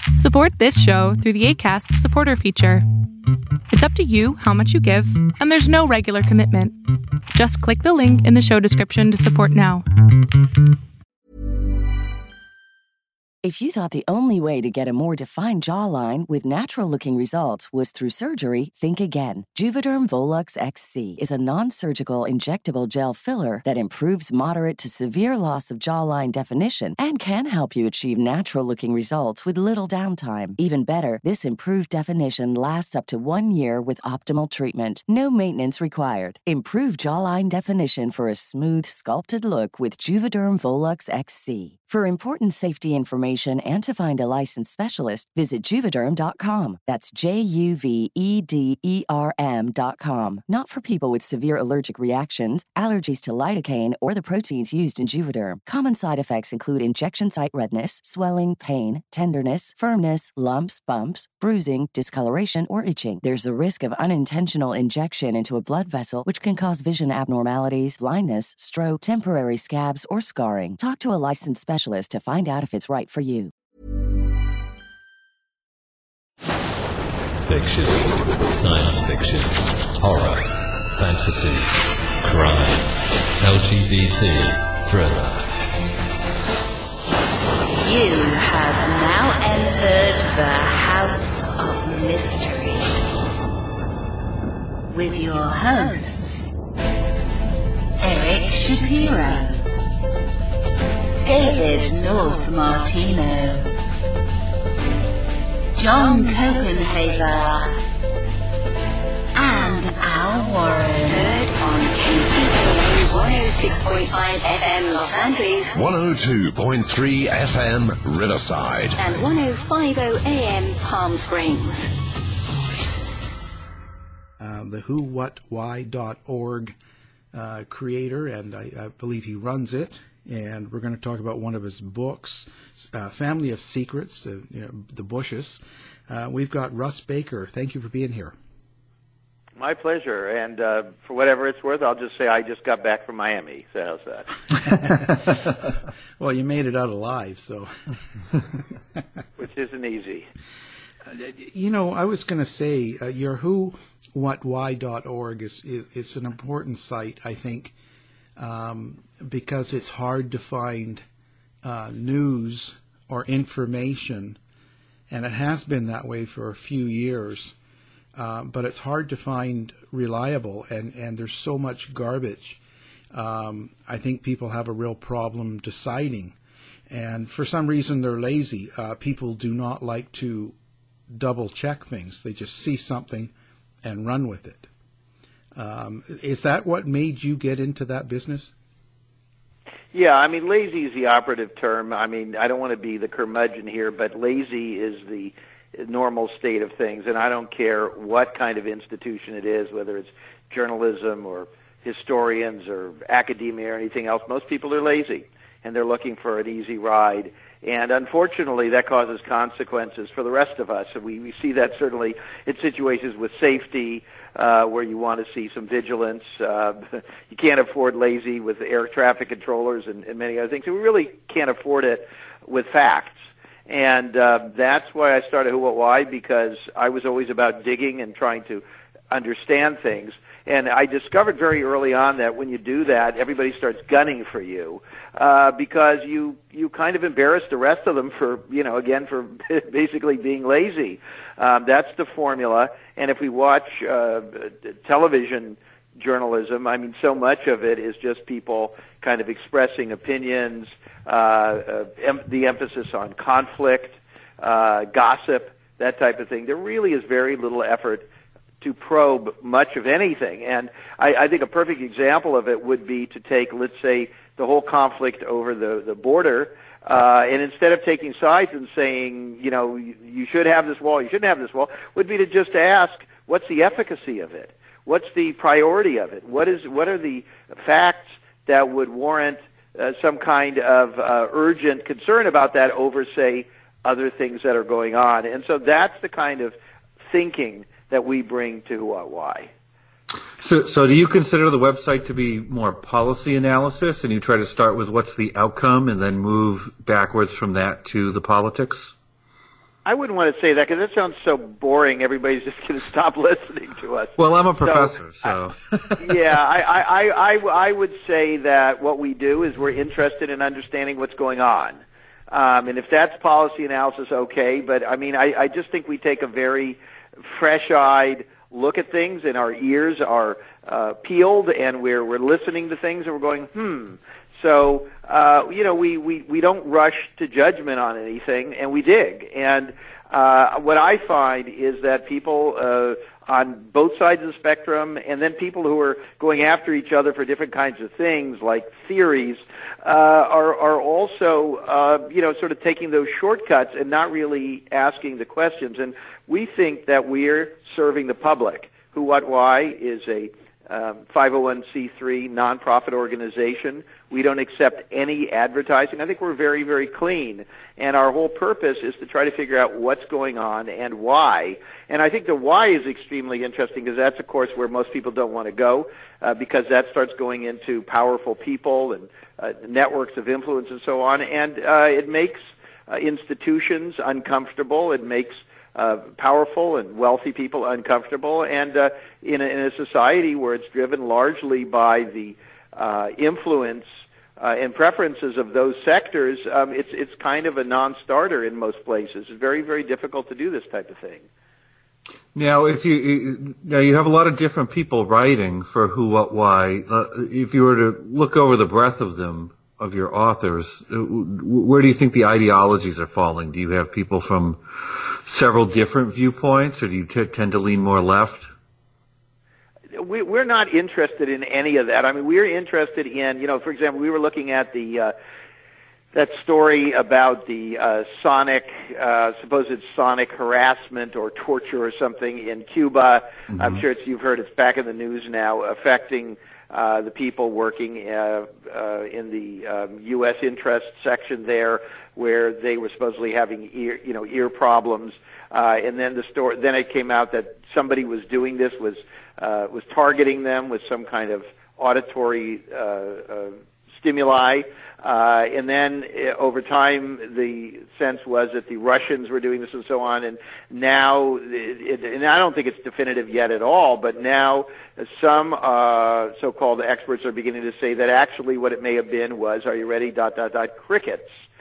Support this show through the ACAST supporter feature. It's up to you how much you give, and there's no regular commitment. Just click the link in the show description to support now. If you thought the only way to get a more defined jawline with natural looking results was through surgery, think again. Juvederm Volux XC is a non surgical injectable gel filler that improves moderate to severe loss of jawline definition and can help you achieve natural looking results with little downtime. Even better, this improved definition lasts up to one year with optimal treatment. No maintenance required. Improve jawline definition for a smooth, sculpted look with Juvederm Volux XC. For important safety information and to find a licensed specialist, visit juvederm.com. That's J U V E D E R M.com. Not for people with severe allergic reactions, allergies to lidocaine, or the proteins used in Juvederm. Common side effects include injection site redness, swelling, pain, tenderness, firmness, lumps, bumps, bruising, discoloration, or itching. There's a risk of unintentional injection into a blood vessel, which can cause vision abnormalities, blindness, stroke, temporary scabs, or scarring. Talk to a licensed specialist to find out if it's right for you. Fiction, science fiction, horror, fantasy, crime, LGBT, thriller. You have now entered the House of Mystery. With your hosts, Eric Shapiro. David North Martino, John Copenhaver, and Al Warren. Heard on KCAA 106.5 FM Los Angeles 102.3 FM Riverside. and 1050 AM Palm Springs. uh, the who, what, why.org uh, creator, and I, I believe he runs it. And we're going to talk about one of his books, uh, Family of Secrets, uh, you know, The Bushes. Uh, we've got Russ Baker. Thank you for being here. My pleasure. And uh, for whatever it's worth, I'll just say I just got back from Miami. So how's that? Well, you made it out alive, so. Which isn't easy. You know, I was going to say uh, your who, what, why.org is, is, is an important site, I think, um, because it's hard to find uh, news or information, and it has been that way for a few years. Uh, but it's hard to find reliable, and, and there's so much garbage. Um, I think people have a real problem deciding, and for some reason they're lazy. Uh, people do not like to double check things; they just see something and run with it. Um, is that what made you get into that business? Yeah, I mean, lazy is the operative term. I mean, I don't want to be the curmudgeon here, but lazy is the normal state of things, and I don't care what kind of institution it is, whether it's journalism or historians or academia or anything else. Most people are lazy, and they're looking for an easy ride. And unfortunately, that causes consequences for the rest of us. And we, we see that certainly in situations with safety, uh, where you want to see some vigilance. Uh, you can't afford lazy with air traffic controllers and, and many other things. We really can't afford it with facts. And uh, that's why I started Who What Why because I was always about digging and trying to understand things. And I discovered very early on that when you do that, everybody starts gunning for you uh, because you you kind of embarrass the rest of them for you know again for basically being lazy. Um, that's the formula. And if we watch uh, television journalism, I mean, so much of it is just people kind of expressing opinions, uh, uh, em- the emphasis on conflict, uh, gossip, that type of thing. There really is very little effort to probe much of anything. And I, I think a perfect example of it would be to take, let's say, the whole conflict over the, the border, uh, and instead of taking sides and saying, you know, you, you should have this wall, you shouldn't have this wall, would be to just ask, what's the efficacy of it? What's the priority of it? What is, what are the facts that would warrant uh, some kind of uh, urgent concern about that over, say, other things that are going on? And so that's the kind of thinking that we bring to uh, why. So, so do you consider the website to be more policy analysis, and you try to start with what's the outcome, and then move backwards from that to the politics? I wouldn't want to say that because that sounds so boring. Everybody's just going to stop listening to us. Well, I'm a professor, so. so. yeah, I, I, I, I would say that what we do is we're interested in understanding what's going on. Um, and if that's policy analysis, okay. But I mean, I, I just think we take a very fresh-eyed look at things, and our ears are uh, peeled, and we're we're listening to things, and we're going, hmm. So uh, you know, we, we we don't rush to judgment on anything, and we dig. And uh, what I find is that people uh, on both sides of the spectrum, and then people who are going after each other for different kinds of things, like theories, uh, are are also uh, you know sort of taking those shortcuts and not really asking the questions. And we think that we're serving the public. Who, what, why is a um, 501c3 nonprofit organization. We don't accept any advertising. I think we're very, very clean. And our whole purpose is to try to figure out what's going on and why. And I think the why is extremely interesting because that's, of course, where most people don't want to go uh, because that starts going into powerful people and uh, networks of influence and so on. And uh, it makes uh, institutions uncomfortable. It makes uh, powerful and wealthy people uncomfortable, and uh, in, a, in a society where it's driven largely by the uh, influence uh, and preferences of those sectors, um, it's it's kind of a non-starter in most places. It's very very difficult to do this type of thing. Now, if you now you have a lot of different people writing for who, what, why. Uh, if you were to look over the breadth of them, of your authors, uh, where do you think the ideologies are falling? Do you have people from several different viewpoints, or do you t- tend to lean more left? We, we're not interested in any of that. I mean, we're interested in, you know, for example, we were looking at the uh, that story about the uh, sonic, uh, supposed sonic harassment or torture or something in Cuba. Mm-hmm. I'm sure it's, you've heard it's back in the news now, affecting uh, the people working uh, uh, in the um, U.S. interest section there, where they were supposedly having ear, you know, ear problems. Uh, and then the store, then it came out that somebody was doing this was uh, was targeting them with some kind of auditory uh, uh, stimuli. Uh, and then uh, over time, the sense was that the Russians were doing this and so on. And now, it, it, and I don't think it's definitive yet at all, but now some uh, so-called experts are beginning to say that actually what it may have been was, are you ready? Dot dot dot crickets